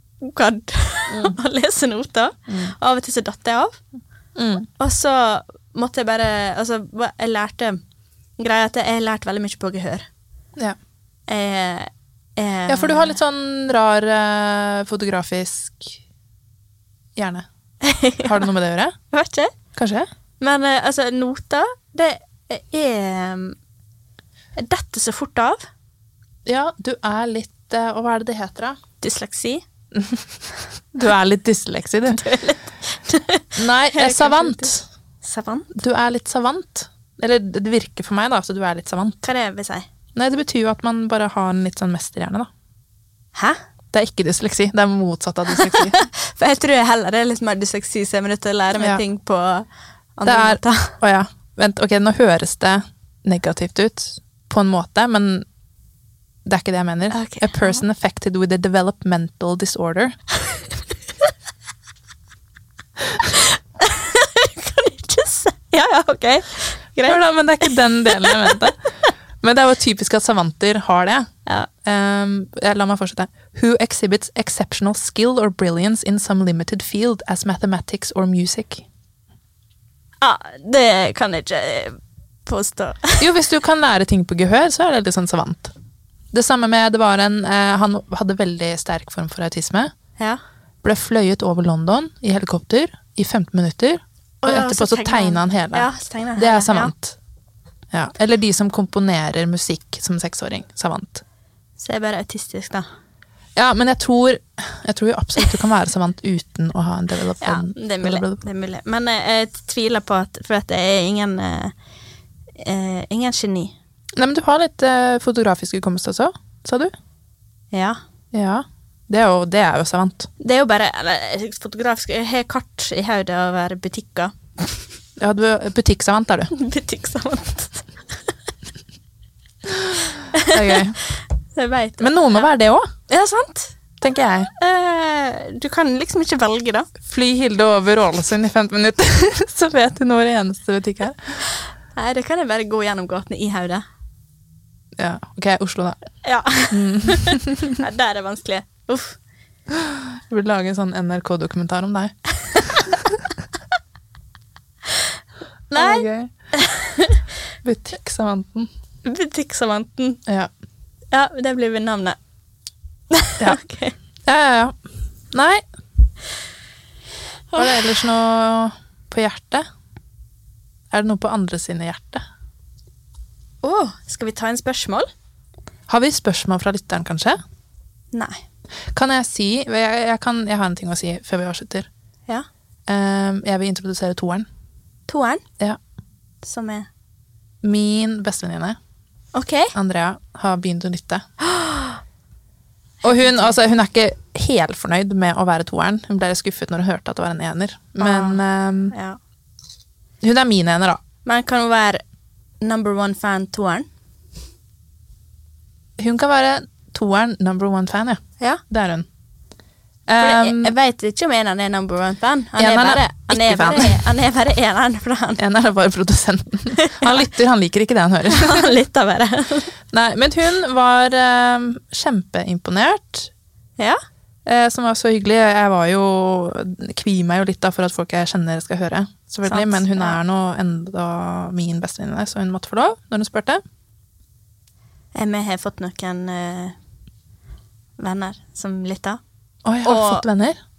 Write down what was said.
gadd å lese noter. Av og til så datt jeg av. Mm. Og så måtte jeg bare Altså, hva- jeg lærte Greia er at jeg lærte veldig mye på gehør. Ja. Jeg, jeg, Ja, for du har litt sånn rar eh, fotografisk hjerne. Har det noe med det å gjøre? Jeg vet ikke. Kanskje? Men eh, altså, noter, det er Jeg detter så fort av. Ja, du er litt eh, Og hva er det det heter, da? Dysleksi. Du er litt dysleksi, du. Nei, eh, savant. Savant. Du er litt savant. Eller det virker for meg, da, så du er litt savant. Hva er det jeg vil si? Nei, det betyr jo at man bare har en litt sånn mesterhjerne, da. Hæ? Det er ikke dysleksi. Det er motsatt av dysleksi. For jeg tror jeg heller det er litt mer dysleksi, så jeg er nødt til å lære meg Ja. ting på Det andre er- måter. Å ja. Vent, ok, nå høres det negativt ut på en måte, men det er ikke det jeg mener. Ok. A person affected with a developmental disorder. Kan jeg ikke si Ja, ja, OK. Hør Greit. da, men det er ikke den delen jeg mente. Men det er jo typisk at savanter har det. Ja. Um, ja, la meg fortsette. Who exhibits exceptional skill or brilliance in some limited field as mathematics or music? ja, det kan jeg ikke eh, påstå. Jo, hvis du kan lære ting på gehør, så er det litt sånn savant. Det samme med, det var en, eh, han hadde veldig sterk form for autisme. Ja. ble fløyet over London i helikopter i 15 minutter, og Å ja, etterpå så så tegna han hele. Ja, så tegner han det hele, er savant. Ja. Eller de som komponerer musikk som seksåring. Savant. Ja. Så jeg er bare autistisk, da. Ja, men jeg tror, jeg tror jo absolutt du kan være savant uten å ha en developer. Ja, det er mulig. Det er mulig. Men eh, jeg tviler på at For at jeg er ingen eh, eh, Ingen geni. Nei, men du har litt eh, fotografisk hukommelse også, sa du? Ja. Ja. Det er jo, det er jo savant. Det er jo bare eller, fotografisk Jeg har kart i hodet over butikker. Ja, du er butikksavant er du. Butikksavant. Det er gøy. Jeg veit det. Men noe må være det òg, Ja, sant? tenker jeg. Eh, du kan liksom ikke velge, da. Fly Hilde over Ålesund i 15 minutter, så vet du når eneste butikk er. Nei, det kan jeg bare gå gjennom gatene i hodet. Ja, ok, Oslo da. Ja. Mm. Nei, der er det vanskelig. Uff. Du burde lage en sånn NRK-dokumentar om deg. Nei, Det er gøy. Butikksavanten. Butikksavanten. Ja. Ja, det blir vel navnet. Ja. Ok. ja, ja, ja. Nei. Var det ellers noe på hjertet? Er det noe på andre sine hjerte? Å, skal vi ta en spørsmål? Har vi spørsmål fra lytteren, kanskje? Nei. Kan jeg si Jeg, jeg, kan, jeg har en ting å si før vi avslutter. Ja. Ehm, jeg vil introdusere toeren. Toeren, Ja. som er Min bestevenninne OK. Andrea har begynt å lytte. Og hun, altså, hun er ikke helt fornøyd med å være toeren. Hun ble litt skuffet når hun Ah. hørte at det var en ener. Men ehm, Ja. hun er min ener, da. Men kan hun være number one fan toeren. Hun kan være toeren number one-fan, ja. Ja. Det er hun. For jeg, Um, jeg vet ikke om eneren er number one fan. Han er Eneren er bare, han er ikke fan. bare, han er bare eneren, for han, en er bare produsenten. Han lytter, han liker ikke det han hører. han lytter bare. Nei, men hun var um, kjempeimponert. Ja. Eh, som var så hyggelig. Jeg var jo kvier meg jo litt da for at folk jeg kjenner skal høre. selvfølgelig, Sant, Men hun ja. er nå enda min bestevenninne, så hun måtte få lov når hun spurte. Eh, Vi har fått noen eh, venner som lytter. Å, jeg har Og- fått venner.